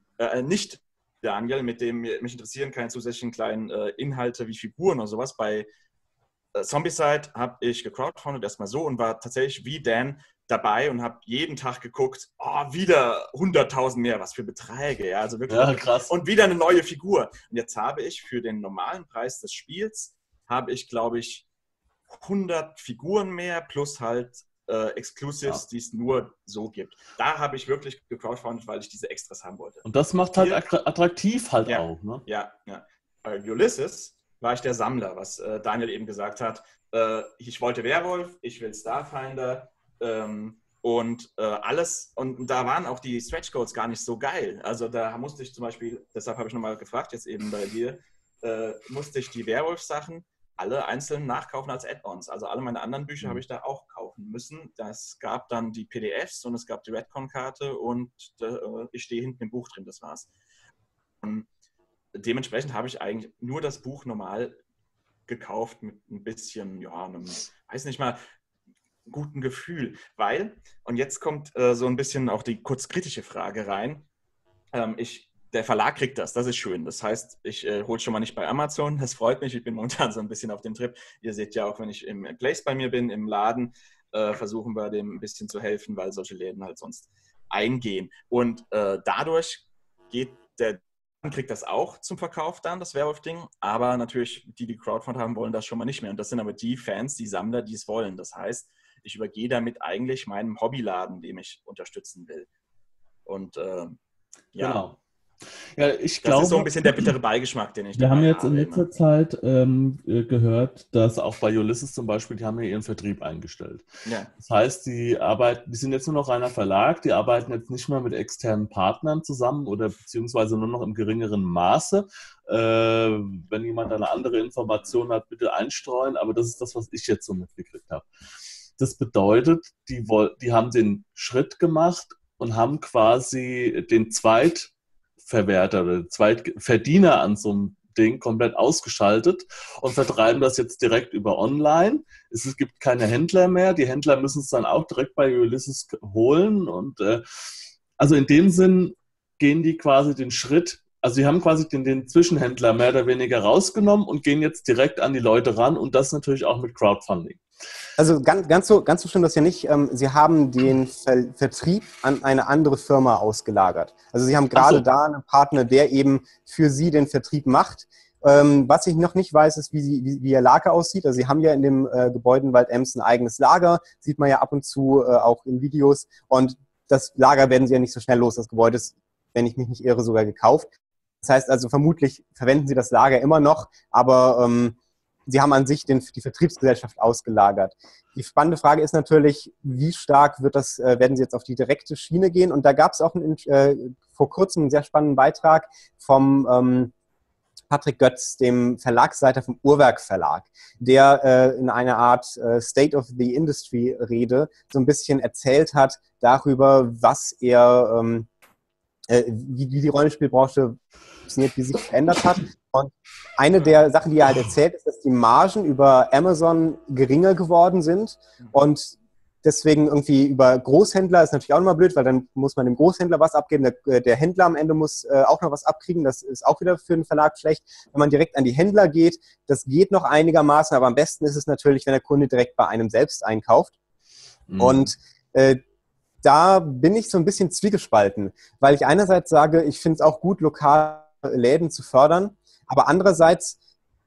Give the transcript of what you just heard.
äh, nicht Daniel, mit dem mich interessieren keine zusätzlichen kleinen äh, Inhalte wie Figuren oder sowas. Bei äh, Zombicide habe ich gecrowdfundet erstmal so und war tatsächlich wie Dan dabei und habe jeden Tag geguckt, oh, wieder 100.000 mehr, was für Beträge, ja, also wirklich. Ja, krass. Und wieder eine neue Figur. Und jetzt habe ich für den normalen Preis des Spiels, habe ich, glaube ich, 100 Figuren mehr plus halt äh, Exclusives, Ja. die es nur so gibt. Da habe ich wirklich gecrowdfundet, weil ich diese Extras haben wollte. Und das macht halt Hier- attra- attraktiv halt Ja. auch. Ne? Ja, ja. Bei Ulysses war ich der Sammler, was äh, Daniel eben gesagt hat. Äh, ich wollte Werwolf, ich will Starfinder ähm, und äh, alles. Und da waren auch die Stretch Goals gar nicht so geil. Also da musste ich zum Beispiel, deshalb habe ich nochmal gefragt, jetzt eben bei dir, äh, musste ich die Werwolf-Sachen alle einzeln nachkaufen als Add-ons. Also alle meine anderen Bücher Mhm. habe ich da auch kaufen müssen. Das gab dann die PDFs und es gab die Redcon-Karte und äh, ich stehe hinten im Buch drin, das war's. Und dementsprechend habe ich eigentlich nur das Buch normal gekauft mit ein bisschen, ja, einem, weiß nicht mal, guten Gefühl. Weil, und jetzt kommt äh, so ein bisschen auch die kurz kritische Frage rein. Ähm, ich, der Verlag kriegt das, das ist schön. Das heißt, ich äh, hole schon mal nicht bei Amazon, das freut mich. Ich bin momentan so ein bisschen auf dem Trip. Ihr seht ja auch, wenn ich im Place bei mir bin, im Laden, äh, versuchen wir dem ein bisschen zu helfen, weil solche Läden halt sonst eingehen. Und äh, dadurch geht der kriegt das auch zum Verkauf dann, das Werwolf-Ding. Aber natürlich, die, die Crowdfund haben, wollen das schon mal nicht mehr. Und das sind aber die Fans, die Sammler, die es wollen. Das heißt, ich übergehe damit eigentlich meinem Hobbyladen, dem ich unterstützen will. Und äh, ja, Genau. Ja, ich das glaube, ist so ein bisschen der bittere Beigeschmack, den ich wir haben jetzt in letzter immer. Zeit ähm, äh, gehört, dass auch bei Ulysses zum Beispiel, die haben ja ihren Vertrieb eingestellt. Ja, Das heißt, die arbeiten, die sind jetzt nur noch reiner Verlag, die arbeiten jetzt nicht mehr mit externen Partnern zusammen oder beziehungsweise nur noch im geringeren Maße. Äh, wenn jemand eine andere Information hat, bitte einstreuen, aber das ist das, was ich jetzt so mitgekriegt habe. Das bedeutet, die, die haben den Schritt gemacht und haben quasi den Zweitverwerter oder den Zweitverdiener an so einem Ding komplett ausgeschaltet und vertreiben das jetzt direkt über online. Es gibt keine Händler mehr. Die Händler müssen es dann auch direkt bei Ulysses holen. Und äh, also in dem Sinn gehen die quasi den Schritt, also die haben quasi den, den Zwischenhändler mehr oder weniger rausgenommen und gehen jetzt direkt an die Leute ran und das natürlich auch mit Crowdfunding. Also ganz, ganz, so, ganz so stimmt das ja nicht. Ähm, Sie haben den Ver Vertrieb an eine andere Firma ausgelagert. Also Sie haben gerade so. da einen Partner, der eben für Sie den Vertrieb macht. Ähm, was ich noch nicht weiß, ist, wie, sie, wie, wie Ihr Lager aussieht. Also Sie haben ja in dem äh, Gebäude in Wald-Ems ein eigenes Lager. Sieht man ja ab und zu äh, auch in Videos. Und das Lager werden Sie ja nicht so schnell los. Das Gebäude ist, wenn ich mich nicht irre, sogar gekauft. Das heißt also, vermutlich verwenden Sie das Lager immer noch, aber ähm, Sie haben an sich den, die Vertriebsgesellschaft ausgelagert. Die spannende Frage ist natürlich, wie stark wird das, äh, werden Sie jetzt auf die direkte Schiene gehen? Und da gab es auch einen, äh, vor kurzem einen sehr spannenden Beitrag vom ähm, Patrick Götz, dem Verlagsleiter vom Uhrwerk Verlag, der äh, in einer Art äh, State of the Industry Rede so ein bisschen erzählt hat darüber, was er, ähm, äh, wie, wie die Rollenspielbranche funktioniert, wie sich verändert hat. Und eine der Sachen, die er halt erzählt, ist, dass die Margen über Amazon geringer geworden sind und deswegen irgendwie über Großhändler ist natürlich auch nochmal blöd, weil dann muss man dem Großhändler was abgeben, der, der Händler am Ende muss äh, auch noch was abkriegen, das ist auch wieder für den Verlag schlecht. Wenn man direkt an die Händler geht, das geht noch einigermaßen, aber am besten ist es natürlich, wenn der Kunde direkt bei einem selbst einkauft. Mhm. Und äh, da bin ich so ein bisschen zwiegespalten, weil ich einerseits sage, ich finde es auch gut, lokale Läden zu fördern, aber andererseits